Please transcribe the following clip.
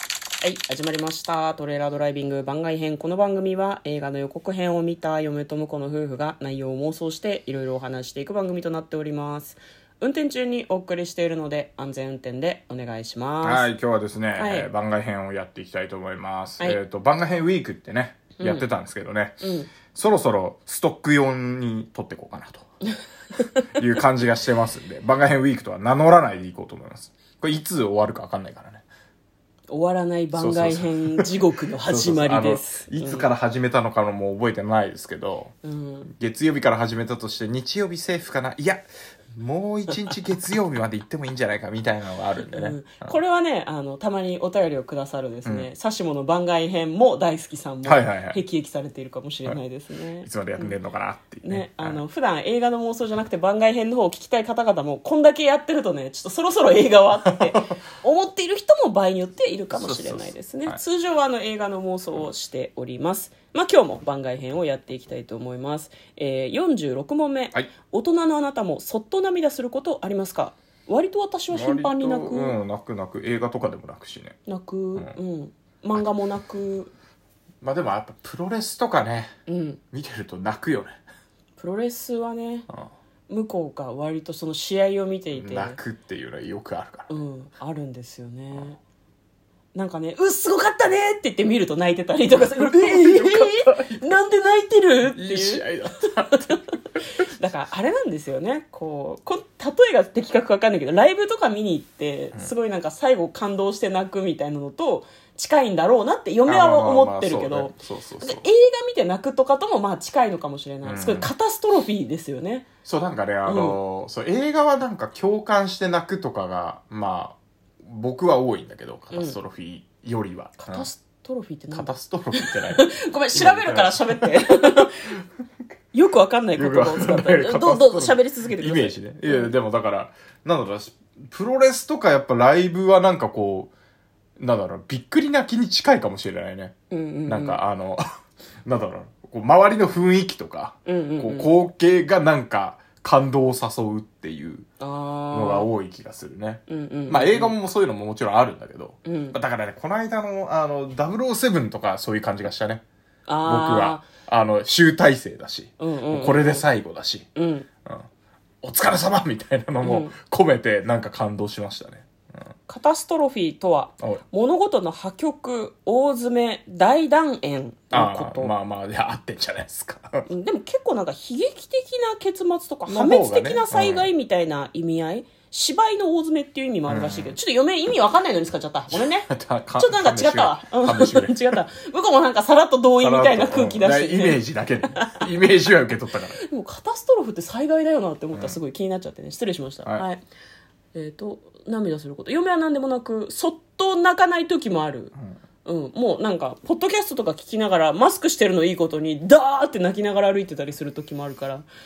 はい始まりましたトレーラードライビング番外編この番組は映画の予告編を見た嫁と婿の夫婦が内容を妄想していろいろお話していく番組となっております運転中にお送りしているので安全運転でお願いしますはい、今日はですね、いえー番外編をやっていきたいと思います。はいえっ、と、番外編ウィークってね、やってたんですけどね、そろそろストック用に取っていこうかなという感じがしてますんで、番外編ウィークとは名乗らないでいこうと思います。これいつ終わるかわかんないからね。終わらない番外編地獄の始まりですそうそうそうあのいつから始めたのかのもう覚えてないですけど、月曜日から始めたとして日曜日セーフかないやもう一日月曜日まで行ってもいいんじゃないかみたいなのがあるんでね、うんこれはねあのたまにお便りをくださるですね、サシモの番外編も大好きさんもはいはいはい辟易されているかもしれないですね、いつまでやってんのかなっていうね,、ね、あの普段映画の妄想じゃなくて番外編の方を聞きたい方々もこんだけやってるとねちょっとそろそろ映画はって 思っている人も場合によっているかもしれないですねそうそう通常はあの映画の妄想をしております、まあ、今日も番外編をやっていきたいと思います、えー、46問目、はい大人のあなたもそっと涙することありますか割と私は頻繁に泣く、割とうん泣く泣く映画とかでも泣くしね泣く、うん、漫画も泣く、まあでもやっぱプロレスとかねうん、見てると泣くよね、プロレスはねうん向こうが割とその試合を見ていて泣くっていうのはよくあるから、うん、あるんですよね。なんかね、うっ、すごかったねって言って見ると泣いてたりと かする。ええ なんで泣いてるっていいい試う。合だっただからあれなんですよね。こう、こ例えが的確かわかんないけど、ライブとか見に行って、すごいなんか最後感動して泣くみたいなのと近いんだろうなって嫁は思ってるけあまあまどあ、そうそうそうで映画見て泣くとかともまあ近いのかもしれない。うんすごいカタストロフィーですよね。そう、なんかね、あの、そう、映画はなんか共感して泣くとかが、まあ、僕は多いんだけど、カタストロフィーよりは。カタストロフィーってうん何カだタストロフィーってない。ごめん、調べるから喋って。 よくわかんない言葉を使ったよくわかんなどいうどうぞ喋り続けてくだイさい。メージね。いや、でもだから、なんだろう、プロレスとかやっぱライブはなんかこう、なんだろう、びっくり泣きに近いかもしれないね。うんうんうんなんかあの、 なんだろう、こう周りの雰囲気とか、うんうんうんこう光景がなんか感動を誘うっていうのがあ多い気がするね。ーうんうんうんまあ映画もそういうのももちろんあるんだけど、うんだからね、この間の、あの、007とかそういう感じがしたね。僕あ。はあの、集大成だし、うんうんうんもうこれで最後だし、ーうんうんお疲れ様みたいなのうんも込めてなんか感動しましたね。カタストロフィーとはおい物事の破局大詰め大断円のこああ、と、まあまあ、いや合ってんじゃないですか。うんでも結構なんか悲劇的な結末とかの破方がね滅的な災害みたいな意味合い、芝居の大詰めっていう意味もあるらしいけど、ちょっと嫁意味わかんないのに使っちゃ ったごめんねちょっちょっとなんか違ったわ。うん違噛み締め噛み締めった。向こうもなんかさらっと同意みたいな空気出しててイメージだけで。イメージは受け取ったから。でもカタストロフって災害だよなって思ったらすごい気になっちゃってね。失礼しました。はいはい。えっ、と、涙すること。嫁は何でもなく、そっと泣かない時もある。うん、もうなんか、ポッドキャストとか聞きながら、マスクしてるのいいことに、ダーって泣きながら歩いてたりする時もあるから、